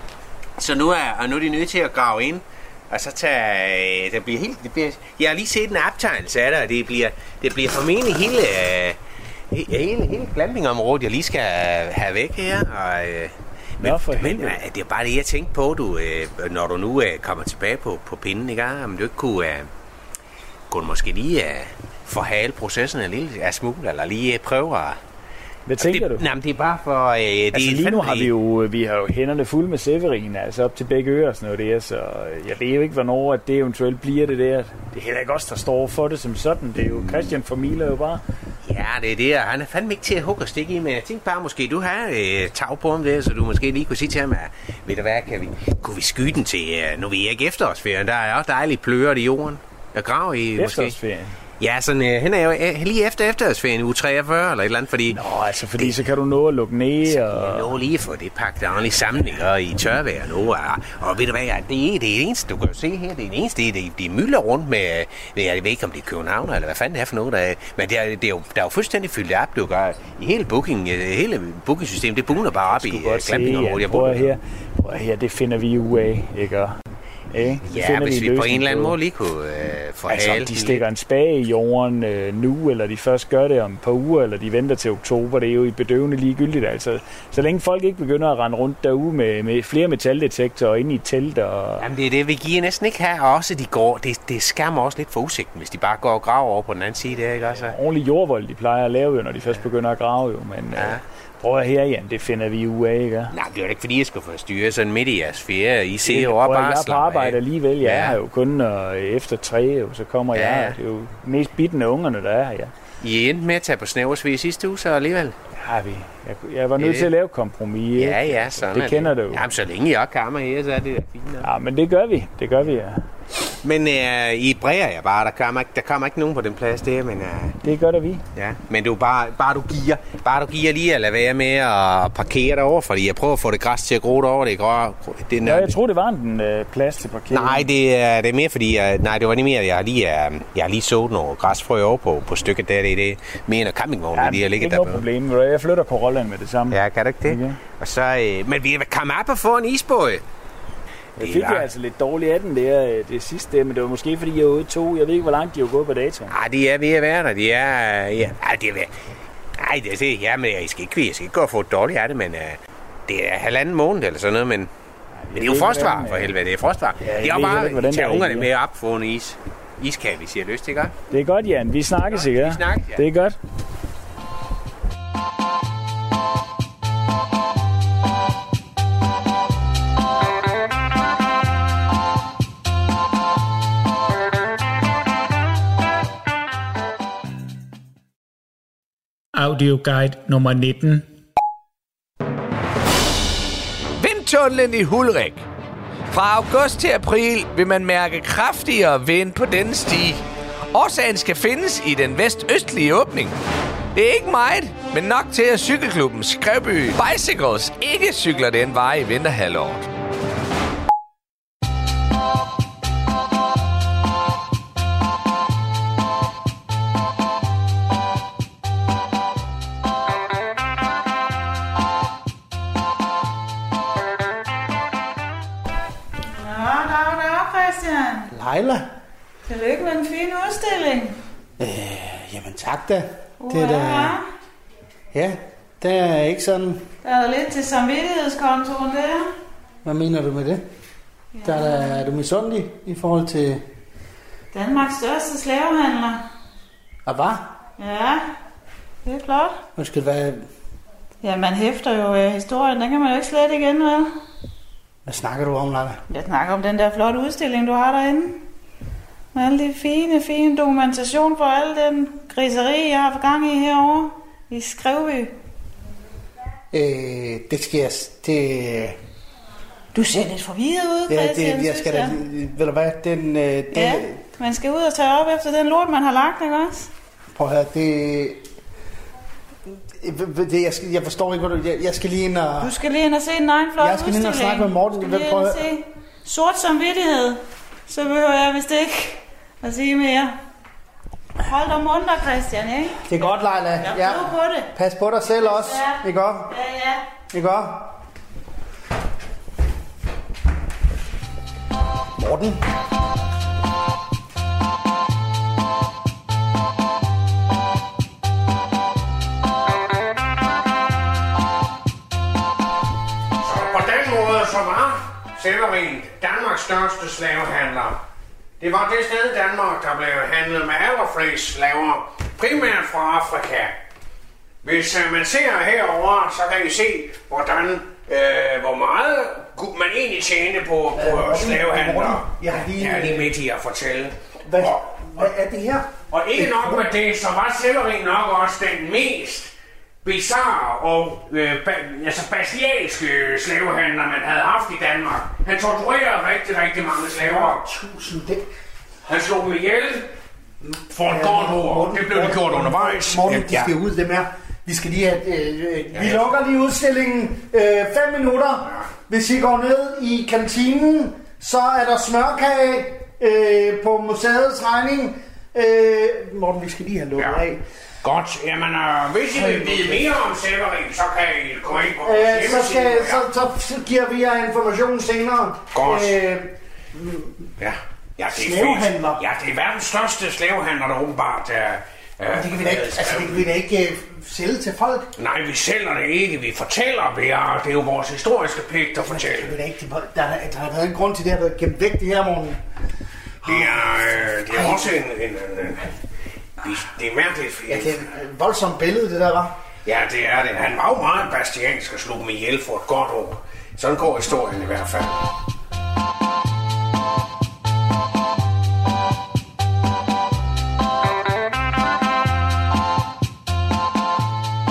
Så nu er, og nu er de nødt til at grave ind, og så tage, øh, det bliver helt, det bliver, jeg har lige set en optegnelse af det, og det bliver, det bliver formentlig hele, øh, he- hele, hele glampingområdet, jeg lige skal øh, have væk her, og, øh, men, Nå, for men helvede. øh, det er bare det, jeg tænkte på, du, øh, når du nu øh, kommer tilbage på, på pinden, ikke? Ah, Om du ikke kunne, øh, kunne måske lige øh, forhale processen en lille en smule, eller lige øh, prøve at... hvad tænker det, du? Nej, men det er bare for... Øh, det Altså er lige nu fandme- har vi jo, øh, vi har jo hænderne fulde med Severin, altså op til begge ører og sådan noget der, så øh, jeg ved jo ikke, hvornår at det eventuelt bliver det der. Det er heller ikke os, der står for det som sådan. Det er jo Christian Formila jo bare. Ja, det er det, og han er fandme ikke til at hugge og stikke i, men jeg tænkte bare, måske du har øh, tag på om det, så du måske lige kunne sige til ham, at, ved du hvad, kan vi, kunne vi skyde den til, øh, nu er vi ikke efterårsferien, der er også dejligt pløret i jorden. Jeg graver i, måske. Efterårsferien. Ja, sådan, øh, hen er jo øh, lige efter efterårsferien, uge 43 eller et eller andet, fordi... Nå. Nå, altså fordi så kan du nå at lukke ned og... Jeg nå lige for det pakket ordentligt sammen, ikke? og i tørvejr nu. Og, og ved du hvad, ja, det er det eneste, du kan jo se her, det er det eneste, det er, de mylder rundt med, med, jeg ved ikke om det er København, eller hvad fanden det er for noget, der, er- men det er, det er jo, der er jo fuldstændig fyldt op, du gør, i hele booking, øh, hele bookingsystemet, det buner bare op i Du kan godt se, glampingområdet. ja, Jeg prøv bor at her. Prøv at her, det finder vi ud af, ikke? Ikke? Det Ja, finder hvis en vi på løsning en eller anden på. måde lige kunne øh, forhale Altså, om den de lidt. stikker en spage i jorden øh, nu, eller de først gør det om et par uger, eller de venter til oktober, det er jo i bedøvende ligegyldigt. Altså, så længe folk ikke begynder at rende rundt derude med, med flere metaldetektorer inde i telt, og Jamen det er det, vi giver næsten ikke her, og også de går, det, det skærmer også lidt for udsigten, hvis de bare går og graver over på den anden side der, ikke også? ordentlig jordvold, de plejer at lave, jo, når de først begynder at grave. Jo. Men øh, Ja. prøv at her, Jan, det finder vi ud af, ikke? Nej, det er jo ikke, fordi jeg skal forstyrre sådan midt i jeres ferie. I ser jo Prøv op at, bare jeg er på slappe af. arbejde alligevel, jeg Ja. er her jo kun og efter tre, jo, så kommer Ja, jeg. ja. Det er jo mest bittende ungerne, der er her, ja. I endte med at tage på snævers ved i sidste uge, så alligevel. Har vi. Jeg, jeg var Det nødt er til det. at lave kompromis. ikke? Ja, ja, sådan Det er kender du jo. Jamen, så længe I også kommer her, så er det da fint nok. Ja, men det gør vi. Det gør vi, ja. Men øh, I bræger jeg bare. Der kommer, ikke, der kommer ikke nogen på den plads der, men... Øh, Det gør der vi. ja. Men du, bare, bare du giver, bare du giver lige at lade være med at parkere derovre, fordi jeg prøver at få det græs til at gro derovre. Det er grå, det er Nå, jeg tror, det var en øh, plads til parkering. Nej, det er, det er mere fordi, jeg, nej, det var ikke mere, jeg har lige, øh, jeg har lige sået nogle græsfrø over på, på stykket der, det er det, mere end campingvognen, ja, de det har er ikke ligget noget der. problem. Ved du hvad, Jeg flytter Corollaen med det samme. Ja, kan du ikke det? Okay. Og så, øh, men vi kan komme op og få en isbåd. Jeg Det fik er jo langt. altså lidt dårligt af den der øh, det sidste, men det var måske fordi jeg var ude to. Jeg ved ikke, hvor langt de var gået på datoen. Nej, de Ah, er ved at være der. De er... øh, Ja, ej, det er ved... Ej, det er det. Ja, men jeg skal ikke, jeg skal ikke gå og få et dårligt af det, men øh, det er halvanden måned eller sådan noget, men... Det er jo ved ikke, frostvar, hvordan, for øh, helvede. Det er frostvar. jeg Ja, det ved er jo heller ikke, bare hvordan at tage det er, ungerne ja. med op på en is. Iskab, hvis I har lyst, ikke? Det er godt, Jan. Vi snakkes, ikke? Vi snakkes, ja. Det er godt. Audioguide nummer 19. Vindtunnelen i Hulrik. Fra august til april vil man mærke kraftigere vind på denne stige. Årsagen skal findes i den vestøstlige åbning. Det er ikke meget, men nok til at cykelklubben Skrevby Bicycles ikke cykler den vej i vinterhalvåret. Nå, nå, nå, Christian. Leila? Tillykke med en fin udstilling. Øh, jamen tak da. Det er da... Hurra. Ja, det er ikke sådan... Der er da lidt til samvittighedskontoen der. Hvad mener du med det? Der er, da- er du misundelig i forhold til... Danmarks største slavehandler. Ah, hvad? Ja, det er flot. Undskyld, hvad, Ja, man hæfter jo øh, historien. Den kan man jo ikke slet igen, vel? hvad snakker du om, Leila? Jeg snakker om den der flotte udstilling, du har derinde. Med alle de fine, fine dokumentation for alle den griseri, jeg har haft gang i herovre i Skrevby. Øh, det skal jeg... s- Det, Du ser lidt forvirret ud, Ja, Christian, det, jeg synes skal da, jeg. ved du hvad, den, øh, den, Ja, ja. man skal ud og tage op efter den lort, man har lagt, ikke også? prøv at høre, det, det, det jeg, skal, jeg forstår ikke, hvad du, jeg, jeg skal lige ind og, Du skal lige ind og se den egen flotte Ah. Jeg skal lige ind og udstilling. snakke med Morten. Du skal Hvem lige ind og prøver- se sort samvittighed. Så behøver jeg vist ikke at sige mere. Hold dig munter, Christian, ikke? det er godt, Leila, ja, Ja. på det. pas på dig selv også, Ja. ikke også, Ja, ja. ikke også? Morten, Så på den måde så var Severin Danmarks største slavehandler. Det var det sted i Danmark, der blev handlet med allerflest slaver, primært fra Afrika. Hvis øh, man ser herover, så kan I se, hvordan, øh, hvor meget kunne man egentlig tjene på, på Morten, Morten, slavehandler. jeg har lige- Jeg er lige midt i at fortælle. hvad, Og- hvad er det her? og ikke nok med det, så var Severin nok også den mest bizarre og øh, ba- altså basialske slavehandler, man havde haft i Danmark. Han torturerede rigtig, rigtig mange slaver. Tusind, det, Han slog dem ihjel for en gårdhår. Det blev det gjort undervejs. Morten, de Ja. skal ud, dem her. Vi skal lige have... Øh, øh, vi lukker lige udstillingen 5 øh, fem minutter. Hvis I går ned i kantinen, så er der smørkage øh, på museets regning. Øh, Morten, vi skal lige have lukket Ja. ja. af. Godt. Jamen, øh, hvis I vil vide mere om Severin, så kan I gå ind på vores Øh, så, skal, hjemmeside. så, så giver vi jer information senere. Godt. Øh, Ja. Ja, det er Slavehandler. fedt. Ja, det er verdens største slavehandler, der åbenbart er... Øh, det kan vi da ikke, altså, det kan vi da ikke øh, sælge til folk. Nej, vi sælger det ikke. Vi fortæller vi er. Det er jo vores historiske pligt at Det kan vi fortælle. da ikke til folk. Der, er- der har været en grund til, det har været gemt væk det her, Morten. Det er, øh, det er også en... en, en, en det, det er mærkeligt. fordi- Ja, det er et voldsomt billede, det der var. Ja, det er det. Han var jo meget bastiansk og slog mig ihjel for et godt år. Sådan går historien i hvert fald.